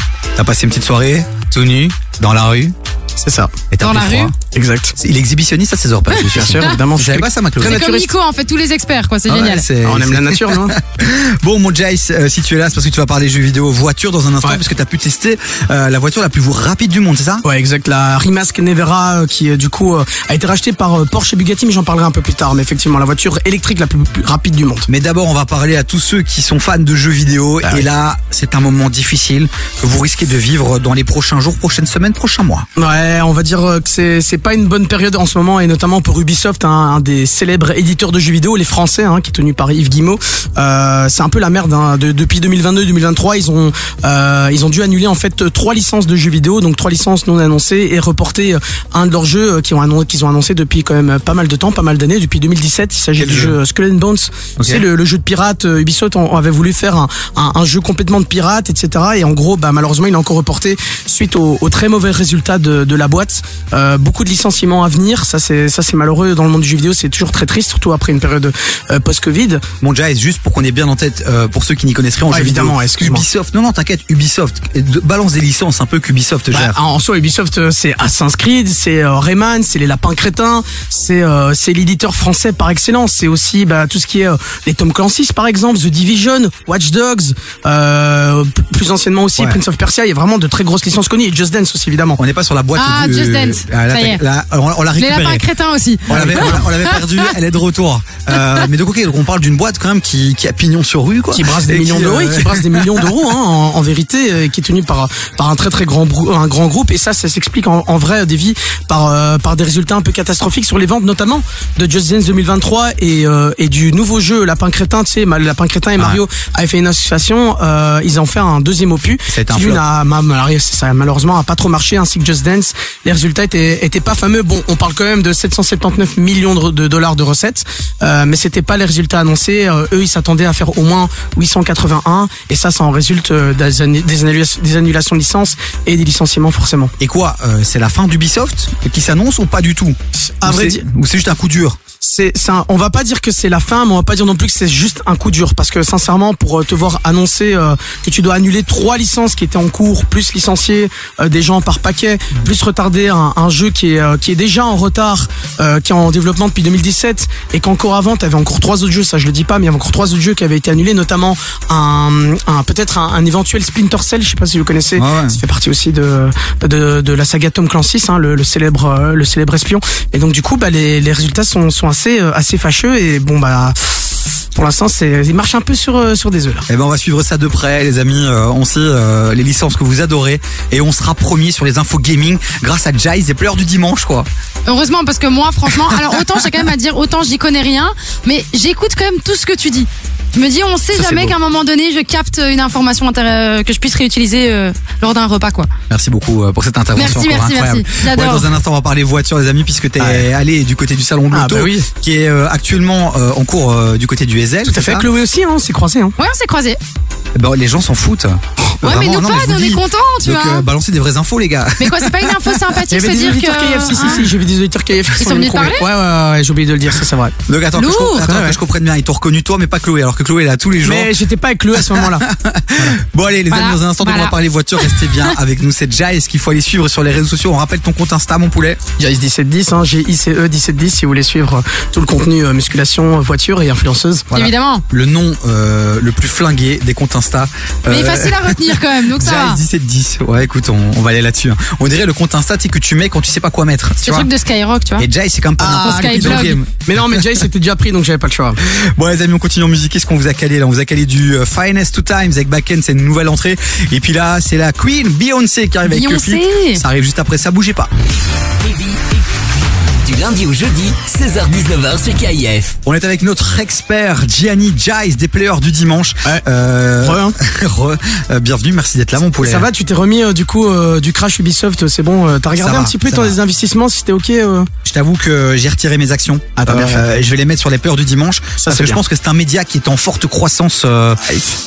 t'as passé une petite soirée, tout nu, dans la rue, C'est ça. et t'as Dans pris la froid. rue Exact. Il est exhibitionniste à ses heures, pas Bien sûr, évidemment. J'avais pas ça, ma Chloé. Très C'est comme naturiste. Nico en fait, tous les experts quoi, c'est Ah ouais, génial. c'est- Ah, on aime la nature, non Bon, mon Jace, euh, si tu es là, c'est parce que tu vas parler jeux vidéo voiture dans un instant, Ouais. parce que t'as pu tester euh, la voiture la plus rapide du monde, c'est ça Ouais, exact. La Rimac Nevera euh, qui euh, du coup euh, a été rachetée par euh, Porsche et Bugatti, mais j'en parlerai un peu plus tard. Mais effectivement, la voiture électrique la plus, plus rapide du monde. Mais d'abord, on va parler à tous ceux qui sont fans de jeux vidéo. Bah et oui. là, c'est un moment difficile que vous risquez de vivre dans les prochains jours, prochaines semaines, prochains mois. Ouais, on va dire euh, que c'est c'est pas une bonne période en ce moment et notamment pour Ubisoft, hein, un des célèbres éditeurs de jeux vidéo, les Français, hein, qui est tenu par Yves Guillemot. Euh, c'est un peu la merde. hein. De- depuis 2022-2023, ils ont euh, ils ont dû annuler en fait euh, trois licences de jeux vidéo, donc trois licences non annoncées et reporter euh, un de leurs jeux euh, qu'ils ont annoncé, qu'ils ont annoncé depuis quand même euh, pas mal de temps, pas mal d'années, depuis 2017. Il s'agit Quel du jeu jeu euh, Skull and Bones. Ok. C'est le, le jeu de pirate. euh, Ubisoft on, on avait voulu faire un, un- un jeu complètement de pirate, etc. Et en gros, bah, malheureusement, il est encore reporté suite aux au très mauvais résultats de, de la boîte. Euh, beaucoup de licenciements à venir. Ça, c'est ça, c'est malheureux dans le monde du jeu vidéo. C'est toujours très triste, surtout après une période euh, post-Covid. Mon Jace, juste pour qu'on ait bien en tête, euh, pour ceux qui n'y connaissent rien en Ah, jeux évidemment, vidéo. excuse-moi. Ubisoft, non, non, t'inquiète, Ubisoft, euh, de- balance des licences un peu qu'Ubisoft Bah, gère. en soi, Ubisoft, euh, c'est Assassin's Creed, c'est euh, Rayman, c'est les Lapins Crétins, c'est euh, c'est l'éditeur français par excellence. C'est aussi bah, tout ce qui est euh, les Tom Clancy's par exemple, The Division, Watch Dogs, euh, p- plus anciennement aussi Ouais. Prince of Persia. Il y a vraiment de très grosses licences connues et Just Dance aussi évidemment. on n'est pas sur la boîte Ah, du- Just Dance. Ah, là, Ça y est. là, on, on l'a Les récupérée. lapins crétins aussi. On l'avait, on l'a- on l'avait perdu, elle est de retour. Euh, mais donc, ok, donc on parle d'une boîte quand même qui, qui a pignon sur rue, quoi. Qui brasse des Et millions d'euros, euh, oui, qui brasse des millions d'euros hein, en, en vérité, euh, et qui est tenu par par un très très grand brou- un grand groupe et ça ça s'explique en, en vrai des vies par euh, par des résultats un peu catastrophiques sur les ventes notamment de Just Dance 2023 et euh, et du nouveau jeu Lapin Crétin, tu sais, Ma- Lapin Crétin et Mario avaient fait une association, euh, ils ont fait un deuxième opus. Ça a été un qui, lui, flop. n'a- ma- ma- c'est ça, malheureusement a pas trop marché ainsi que Just Dance. Les résultats étaient étaient pas fameux. Bon, on parle quand même de 779 millions de, de dollars de recettes, euh, mais c'était pas les résultats annoncés. Euh, eux, ils s'attendaient à faire au moins 881 et ça ça en résulte euh, des, annu- des annulations, des annulations de licences et des licenciements forcément. Et quoi, euh, c'est la fin d'Ubisoft qui s'annonce ou pas du tout À Ou vrai c'est- dire- Ou c'est juste un coup dur c'est c'est un- on va pas dire que c'est la fin mais on va pas dire non plus que c'est juste un coup dur parce que sincèrement pour euh, te voir annoncer euh, que tu dois annuler trois licences qui étaient en cours plus licencier euh, des gens par paquet plus retarder un, un jeu qui est euh, qui est déjà en retard euh, qui est en développement depuis 2017 et qu'encore avant t'avais encore trois autres jeux ça je le dis pas mais il y avait encore trois autres jeux qui avaient été annulés notamment un, un peut-être un, un éventuel Splinter Cell je sais pas si vous connaissez Ouais, ouais. ça fait partie aussi de, de, de la saga Tom Clancy, hein, le, le célèbre euh, le célèbre espion. Et donc du coup, bah, les, les résultats sont, sont assez euh, assez fâcheux et bon bah pour l'instant, c'est ils marchent un peu sur euh, sur des œufs là. Eh ben on va suivre ça de près, les amis. Euh, on sait euh, les licences que vous adorez et on sera premier sur les infos gaming grâce à Jize et Pleurs du dimanche, quoi. Heureusement parce que moi franchement, alors autant j'ai quand même à dire, autant j'y connais rien, mais j'écoute quand même tout ce que tu dis. Je me dis, on sait Ça, c'est jamais beau. qu'à un moment donné, je capte une information intér- euh, que je puisse réutiliser euh, lors d'un repas quoi. Merci beaucoup euh, pour cette intervention Merci, encore merci, incroyable. merci. J'adore. Ouais, dans un instant, on va parler voiture, les amis, puisque t'es Ah Ouais. allé du côté du salon de Ah, l'auto, bah oui. qui est euh, actuellement euh, en cours euh, du côté du Ezel. Tout à fait. Chloé aussi, hein, on s'est croisés. Hein. Ouais, on s'est croisés. Ben, les gens s'en foutent. Ouais, mais Vraiment, nous non, pas, je vous on dis. est contents, tu Donc, vois. euh, balancez des vraies infos, les gars. Mais quoi, c'est pas une info Il y sympathique se avait des dire que. auditeurs KF, si, si, hein. si, j'ai vu des auditeurs KF qui Ils sont sont venus venus te Ouais, ouais, ouais, j'ai oublié de le dire, ça c'est vrai. Donc attends, que je, Lourd. comprenne- attends que je comprenne bien, ils t'ont reconnu toi, mais pas Chloé, alors que Chloé est là tous les jours. Mais j'étais pas avec Chloé à ce moment-là. Bon allez, les Voilà, amis, dans un instant, donc, on va voilà. parler voiture, restez bien avec nous, c'est Jai, est-ce qu'il faut aller suivre sur les réseaux sociaux On rappelle ton compte Insta, mon poulet. Jice 1710, hein, j'ai ICE 1710 si vous voulez suivre euh, tout le contenu euh, musculation, euh, voiture et influenceuse. Voilà. Ah, Évidemment. Le nom euh, le plus flingué des comptes Insta. Euh, Mais facile à retenir quand même, donc ça va. 1710. Ouais, écoute, on, on va aller là-dessus. hein. On dirait le compte Insta tu sais, que tu mets quand tu sais pas quoi mettre. Tu C'est le vois truc de Skyrock, tu vois. Et Jai, c'est comme pas Ah, n'importe quel Skyblog. game. Mais non, mais Jay c'était déjà pris donc j'avais pas le choix. Bon les amis, on continue en musique. Qu'est-ce qu'on vous a calé là On vous a calé du euh, Finest Two Times avec Backend, c'est une nouvelle entrée. Et puis là, c'est la Queen Beyoncé qui arrive avec Beyoncé. Cuffy. Ça arrive juste après ça, bougez pas. Du lundi au jeudi, 16h-19h sur KIF. On est avec notre expert Gianni Jice des players du dimanche. Ouais. Euh, Re, hein. re, euh, bienvenue, merci d'être là mon poulet. Ça va, tu t'es remis euh, du coup euh, du crash Ubisoft, euh, c'est bon, euh, t'as regardé Ça un va, petit peu ça ton va. des investissements, si c'était ok. euh, Je t'avoue que j'ai retiré mes actions. Euh, Ah, t'as bien fait. et je vais les mettre sur les players du dimanche. Ça, parce c'est que je bien. pense que c'est un média qui est en forte croissance. euh,